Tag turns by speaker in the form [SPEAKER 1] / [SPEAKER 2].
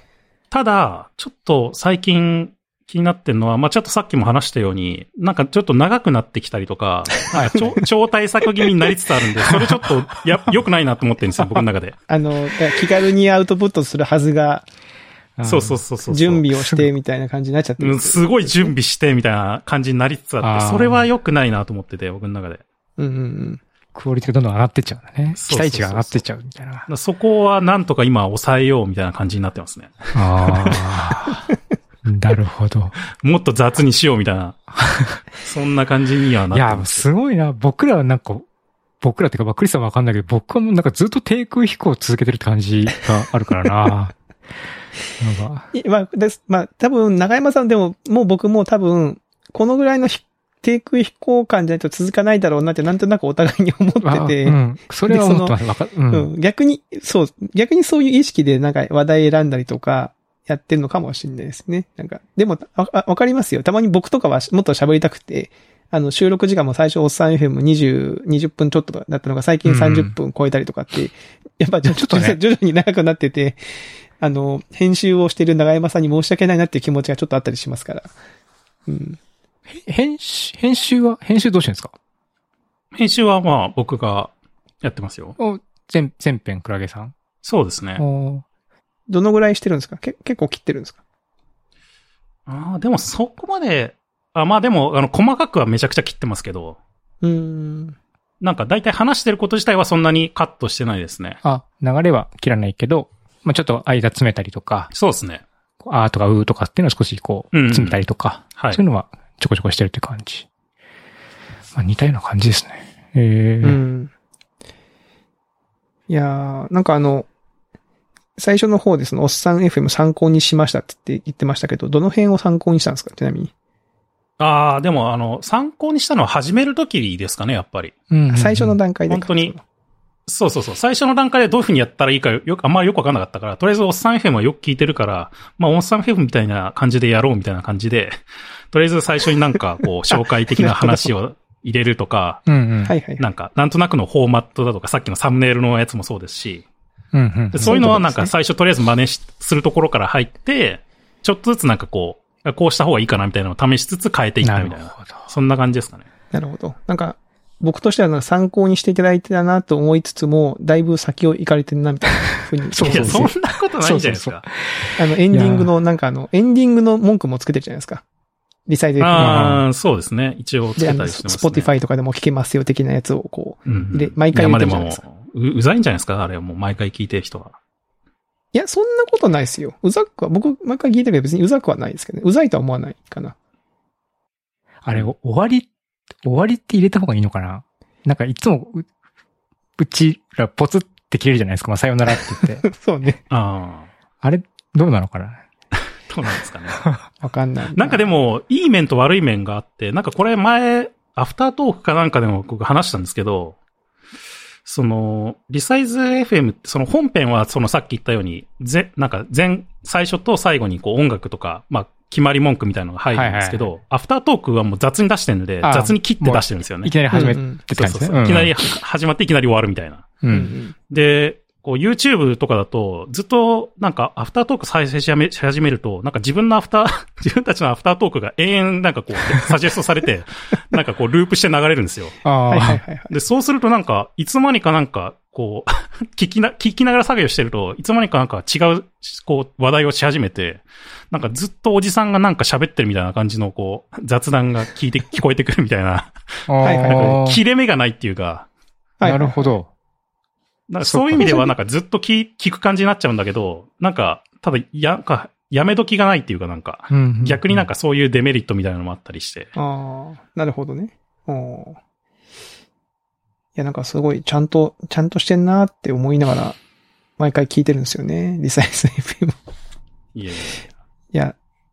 [SPEAKER 1] ただ、ちょっと最近気になってるのは、まあちょっとさっきも話したように、なんかちょっと長くなってきたりとか、なんか超超対策気味になりつつあるんで、それちょっとや良くないなと思ってるんですよ、僕の中で。
[SPEAKER 2] あの、だから気軽にアウトプットするはずが、
[SPEAKER 3] ん
[SPEAKER 1] そうそうそうそう。
[SPEAKER 2] 準備をしてみたいな感じになっちゃって
[SPEAKER 1] う
[SPEAKER 2] る
[SPEAKER 1] ん。すごい準備してみたいな感じになりつつあっ
[SPEAKER 3] あ
[SPEAKER 1] て、
[SPEAKER 3] ー
[SPEAKER 1] それは良くないなと思ってて、僕の中で。だか
[SPEAKER 2] うんうんうん。
[SPEAKER 3] クオリティがどんどん上がってっちゃうんだね。期
[SPEAKER 1] そうそうそうそう
[SPEAKER 3] 待値が上がってっちゃうみたいな。
[SPEAKER 1] らそこはなんとか今抑えようみたいな感じになってますね。
[SPEAKER 3] ああ。 なるほど。
[SPEAKER 1] もっと雑にしようみた いな。そんな感じにはいなって
[SPEAKER 3] や、
[SPEAKER 1] ます。
[SPEAKER 3] すごいな。僕らはなんか、僕らっていうか、まあクリスさんはわかんないけど、僕はもうなんかずっと低空飛行を続けてるって感じがあるからな。なんか、
[SPEAKER 2] いまあ、です。まあ、多分、長山さんでも、もう僕も多分、このぐらいのひ低空飛行感じゃないと続かないだろうなって、なんとなくお互いに思ってて、
[SPEAKER 3] あうん。それは思ってます。わかう。
[SPEAKER 2] うんん逆に、そう、逆にそういう意識で、なんか話題選んだりとか、やってるのかもしれないですね。なんか、でも、ああわかりますよ。たまに僕とかはもっと喋りたくて、あの、収録時間も最初、おっさん FM20、20分ちょっとだったのが、最近
[SPEAKER 3] うん
[SPEAKER 2] 30分超えたりとかって、やっぱちょ
[SPEAKER 3] ちょっとね
[SPEAKER 2] 徐々に徐々に長くなってて、あの、編集をしている長山さんに申し訳ないなっていう気持ちがちょっとあったりしますから。うん。
[SPEAKER 3] 編集、編集は、編集どうしてるんですか
[SPEAKER 1] 編集はまあ僕がやってますよ。
[SPEAKER 3] お全、全編クラゲさん。
[SPEAKER 1] そうですね。
[SPEAKER 3] お
[SPEAKER 2] どのぐらいしてるんですかけ結構切ってるんですか
[SPEAKER 1] ああ、でもそこまで、あまあでも、あの、細かくはめちゃくちゃ切ってますけど、
[SPEAKER 2] うーん。
[SPEAKER 1] なんか大体話してること自体はそんなにカットしてないですね。
[SPEAKER 3] あ、流れは切らないけど、まあちょっと間詰めたりとか、
[SPEAKER 1] そうですね。
[SPEAKER 3] あーとかうーとかっていうのは少しこう、
[SPEAKER 1] うんうん
[SPEAKER 3] 詰めたりとか、
[SPEAKER 1] はい
[SPEAKER 3] そういうのはちょこちょこしてるって感じ。まあ似たような感じですね。えー
[SPEAKER 2] うん。いやー、なんかあの、最初の方でそのおっさん FM 参考にしましたって言って言ってましたけど、どの辺を参考にしたんですかちなみに。
[SPEAKER 1] ああ、でもあの、参考にしたのは始めるときですかね、やっぱり。
[SPEAKER 3] うんうんうん
[SPEAKER 2] 最初の段階で。
[SPEAKER 1] 本当に。そうそうそう。最初の段階でどういうふうにやったらいいかよく、あんまよくわかんなかったから、とりあえずおっさん FM はよく聞いてるから、まあおっさん FM みたいな感じで やろうみたいな感じで、とりあえず最初になんかこう、紹介的な話を入れるとか、
[SPEAKER 3] うんうん。
[SPEAKER 2] はいはい。
[SPEAKER 1] なんか、なんとなくのフォーマットだとか、さっきのサムネイルのやつもそうですし、
[SPEAKER 3] うんうんうん
[SPEAKER 1] でそういうのはなん
[SPEAKER 2] そういうとこですね
[SPEAKER 1] か最初とりあえず真似しするところから入って、ちょっとずつなんかこう、こうした方がいいかなみたいなのを試しつつ変えていっ
[SPEAKER 3] な
[SPEAKER 1] た
[SPEAKER 3] る
[SPEAKER 1] みたいな。
[SPEAKER 3] ほど。
[SPEAKER 1] そんな感じですかね。
[SPEAKER 2] なるほど。なんか、僕としてはなんか参考にしていただいてたなと思いつつも、だいぶ先を行かれてるなみたいなふうに。
[SPEAKER 3] そう
[SPEAKER 1] い や、そ
[SPEAKER 3] そうん
[SPEAKER 1] なことないんじゃないです
[SPEAKER 3] そうそうそう
[SPEAKER 1] か。
[SPEAKER 2] あの、エンディングの、なんかあの、エンディングの文句もつけてるじゃないですか。リサイド
[SPEAKER 1] ああ、そうですね。一応つ
[SPEAKER 2] で、あ
[SPEAKER 1] けた
[SPEAKER 2] の、
[SPEAKER 1] りしてます、ね。
[SPEAKER 2] スポティファイとかでも聞けますよ的なやつをこう、
[SPEAKER 1] うん
[SPEAKER 2] で毎回
[SPEAKER 1] いやまあ
[SPEAKER 2] 言
[SPEAKER 1] で
[SPEAKER 2] ってる
[SPEAKER 1] も
[SPEAKER 2] じゃ、
[SPEAKER 1] ううざいんじゃないですかあれはもう毎回聞いてる人は。
[SPEAKER 2] いや、そんなことないですよ。うざくは、僕、毎回聞いてるけど別にうざくはないですけどね。うざいとは思わないか な。
[SPEAKER 3] あれ、お終わり、終わりって入れた方がいいのかななんかいつも、ううちらポツって切れるじゃないですか。まあ、さよならって言 って。
[SPEAKER 2] そうね。
[SPEAKER 1] あ
[SPEAKER 3] あれ、どうなのかな
[SPEAKER 1] あ。どうなんですかね。
[SPEAKER 2] わかんない。
[SPEAKER 1] なんかで
[SPEAKER 2] も、
[SPEAKER 1] も、いい面と悪い面があって、なんかこれ前、アフタートークかなんかでも僕話したんですけど、その、リサイズ FM って、その本編はそのさっき言ったように、ぜ、なんか前、最初と最後にこう音楽とか、まあ、決まり文句みたいなのが入るんですけど、
[SPEAKER 3] はい
[SPEAKER 1] アフタートークはもう雑に出してるので、
[SPEAKER 3] あ
[SPEAKER 1] 雑に切って出してるんですよね。
[SPEAKER 3] いきなり始め
[SPEAKER 2] う
[SPEAKER 3] て
[SPEAKER 2] ん
[SPEAKER 3] っ
[SPEAKER 2] うん
[SPEAKER 3] て感じ
[SPEAKER 1] そう
[SPEAKER 3] で
[SPEAKER 1] そ
[SPEAKER 3] す
[SPEAKER 1] うそう
[SPEAKER 3] ね。
[SPEAKER 1] いきなりは始まっていきなり終わるみたいな。
[SPEAKER 3] うん。う。
[SPEAKER 2] うんん
[SPEAKER 1] で、こう YouTube とかだと、ずっとなんかアフタートーク再生しめし始めると、なんか自分のアフター、 自分たちのアフタートークが永遠なんかこう、 サジェストされて、なんかこうループして流れるんですよ。
[SPEAKER 2] は
[SPEAKER 3] あ
[SPEAKER 2] いはいはいはい。
[SPEAKER 1] で、そうするとなんか、いつまにかなんか、こう、 聞きな、聞きながら作業してると、いつまにかなんか違う、こう、話題をし始めて、なんかずっとおじさんがなんか喋ってるみたいな感じの、こう、雑談が聞いて、聞こえてくるみたいな、
[SPEAKER 3] あ。
[SPEAKER 2] はいはい
[SPEAKER 3] あー
[SPEAKER 1] 切れ目がないっていうか、
[SPEAKER 2] はい
[SPEAKER 3] なるほど。
[SPEAKER 1] なんかそういう意味ではなんかずっと聞聞く感じになっちゃうんだけど、なんか、ただ、や、なんか、やめ時がないっていうかなんか、
[SPEAKER 3] うん
[SPEAKER 1] 逆になん
[SPEAKER 3] か。
[SPEAKER 1] かそういうデメリットみたいなのもあったりして、
[SPEAKER 2] ああ、なるほどね。おーいや、なんかすごい、ちゃんと、ちゃんとしてんなーって思いながら、毎回聞いてるんですよね。リサイズ FM。い
[SPEAKER 1] いえいえ
[SPEAKER 2] や、